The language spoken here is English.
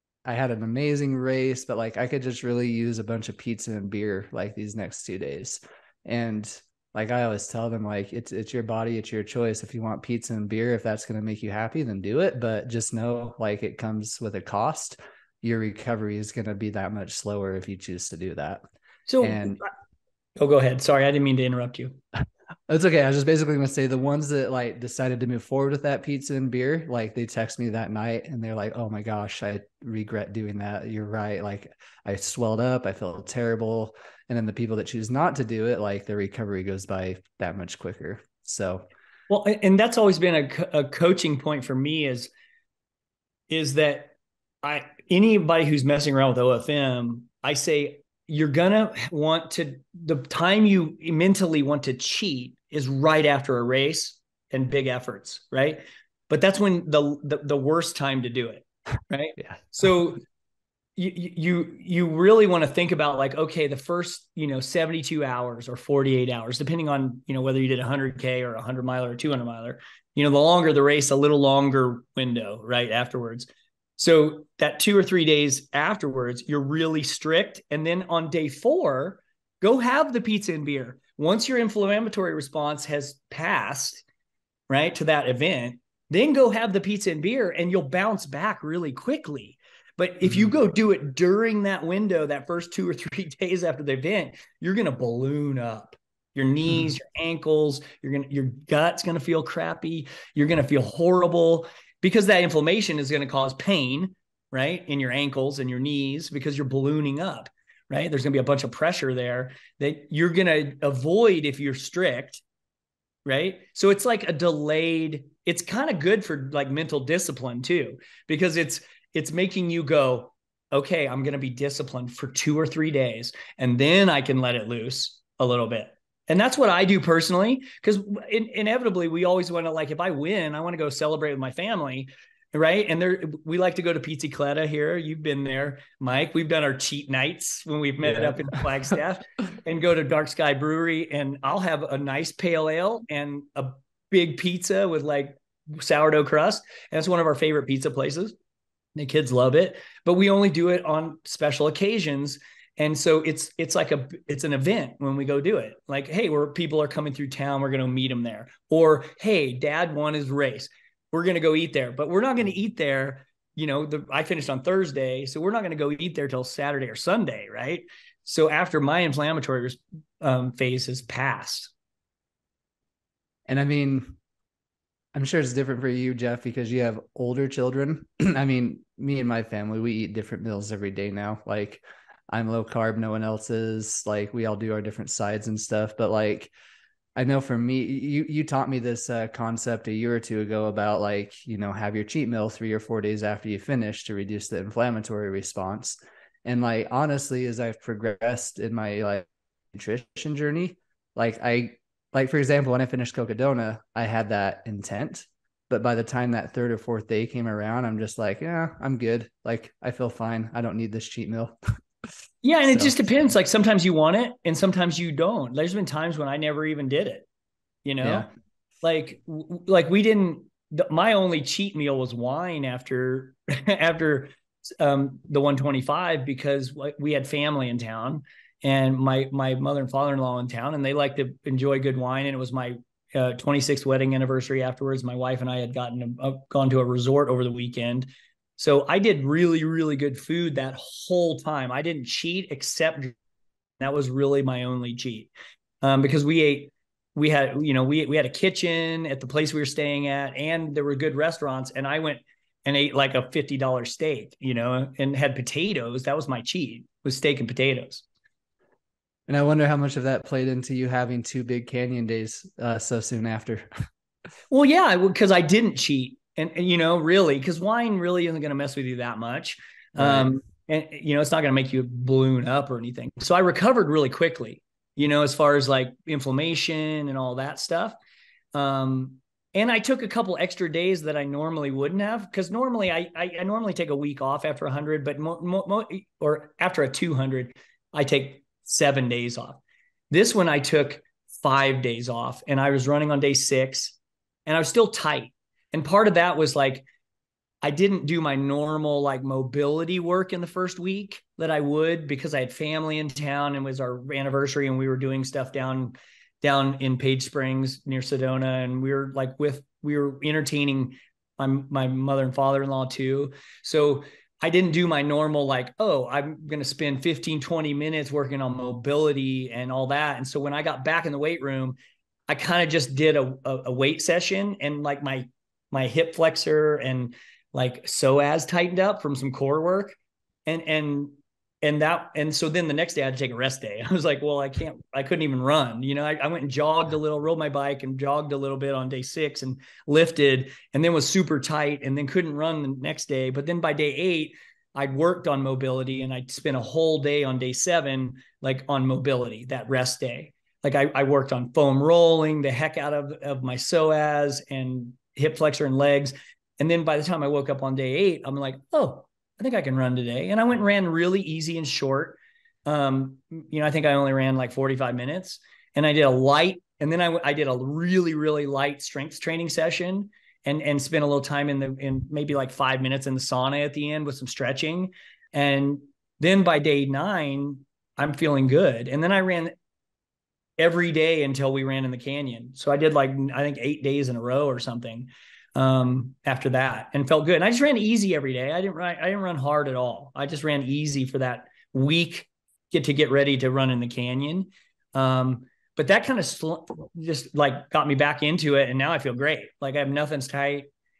I had an amazing race, but like I could just really use a bunch of pizza and beer like these next two days. And like I always tell them, like it's it's your body, it's your choice. If you want pizza and beer, if that's gonna make you happy, then do it. But just know like it comes with a cost. Your recovery is gonna be that much slower if you choose to do that. So and oh go ahead. Sorry, I didn't mean to interrupt you. It's okay. I was just basically gonna say the ones that like decided to move forward with that pizza and beer, like they text me that night and they're like, "Oh my gosh, I regret doing that. You're right. Like I swelled up, I felt terrible." And then the people that choose not to do it, like their recovery goes by that much quicker. So, well, and that's always been a, a coaching point for me is is that I anybody who's messing around with OFM, I say you're gonna want to the time you mentally want to cheat is right after a race and big efforts, right? But that's when the the, the worst time to do it, right? yeah. So you you you really want to think about like okay the first you know 72 hours or 48 hours depending on you know whether you did 100k or 100 miler or 200 miler you know the longer the race a little longer window right afterwards so that two or three days afterwards, you're really strict. And then on day four, go have the pizza and beer. Once your inflammatory response has passed, right, to that event, then go have the pizza and beer and you'll bounce back really quickly. But if you go do it during that window, that first two or three days after the event, you're going to balloon up. Your knees, mm. your ankles, you're gonna, your gut's gonna feel crappy. You're gonna feel horrible because that inflammation is going to cause pain, right, in your ankles and your knees because you're ballooning up, right? There's going to be a bunch of pressure there that you're going to avoid if you're strict, right? So it's like a delayed, it's kind of good for like mental discipline too, because it's, it's making you go, okay, I'm going to be disciplined for two or three days and then I can let it loose a little bit and that's what I do personally, because in, inevitably we always want to like, if I win, I want to go celebrate with my family. Right. And there, we like to go to Pizza Pizzicato here. You've been there, Mike. We've done our cheat nights when we've met yeah. up in Flagstaff and go to Dark Sky Brewery. And I'll have a nice pale ale and a big pizza with like sourdough crust. And it's one of our favorite pizza places. The kids love it, but we only do it on special occasions and so it's it's like a it's an event when we go do it. Like hey where people are coming through town. We're going to meet them there. Or hey dad won his race. We're going to go eat there. But we're not going to eat there you know the, i finished on thursday so we're not going to go eat there till saturday or sunday right? So after my inflammatory um, phase has passed. And i mean i'm sure it's different for you jeff because you have older children. I mean me and my family we eat different meals every day now. Like I'm low carb, no one else is. Like we all do our different sides and stuff. But like I know for me, you you taught me this uh, concept a year or two ago about like you know have your cheat meal three or four days after you finish to reduce the inflammatory response. And like honestly, as I've progressed in my like nutrition journey, like I like for example, when I finished Cocodona, I had that intent, but by the time that third or fourth day came around, I'm just like, yeah, I'm good. Like I feel fine. I don't need this cheat meal. Yeah, and so. it just depends. Like sometimes you want it and sometimes you don't. There's been times when I never even did it. You know? Yeah. Like like we didn't my only cheat meal was wine after after um the 125 because we had family in town and my my mother and father-in-law in town and they like to enjoy good wine and it was my uh, 26th wedding anniversary afterwards my wife and i had gotten a, gone to a resort over the weekend so I did really, really good food that whole time. I didn't cheat except that was really my only cheat. Um, because we ate, we had, you know, we we had a kitchen at the place we were staying at, and there were good restaurants. And I went and ate like a $50 steak, you know, and had potatoes. That was my cheat, was steak and potatoes. And I wonder how much of that played into you having two big canyon days uh, so soon after. well, yeah, because I didn't cheat and, and you know, really, because wine really isn't going to mess with you that much. Right. Um, and you know, it's not going to make you balloon up or anything. So I recovered really quickly, you know, as far as like inflammation and all that stuff. Um, and I took a couple extra days that I normally wouldn't have because normally I, I, I normally take a week off after 100, but mo, mo, mo, or after a 200, I take seven days off. This one I took five days off, and I was running on day six, and I was still tight and part of that was like I didn't do my normal like mobility work in the first week that I would because I had family in town and was our anniversary and we were doing stuff down down in Page Springs near Sedona and we were like with we were entertaining my my mother and father-in-law too. So I didn't do my normal like, oh, I'm going to spend 15 20 minutes working on mobility and all that. And so when I got back in the weight room, I kind of just did a, a, a weight session and like my my hip flexor and like psoas tightened up from some core work and and and that and so then the next day I had to take a rest day. I was like, well, I can't, I couldn't even run. You know, I, I, went and jogged a little, rode my bike and jogged a little bit on day six and lifted, and then was super tight, and then couldn't run the next day. But then by day eight, I'd worked on mobility and I'd spent a whole day on day seven, like on mobility, that rest day. Like I, I worked on foam rolling the heck out of, of my psoas and hip flexor and legs. And then by the time I woke up on day eight, I'm like, oh, I think I can run today. And I went and ran really easy and short. Um, you know, I think I only ran like 45 minutes and I did a light, and then I, I did a really, really light strength training session and, and spent a little time in the, in maybe like five minutes in the sauna at the end with some stretching. And then by day nine, I'm feeling good. And then I ran every day until we ran in the canyon. So I did like I think eight days in a row or something um, after that, and felt good. And I just ran easy every day. I didn't run I didn't run hard at all. I just ran easy for that week get to get ready to run in the canyon. Um, but that kind of sl- just like got me back into it, and now I feel great. Like I have nothing's tight.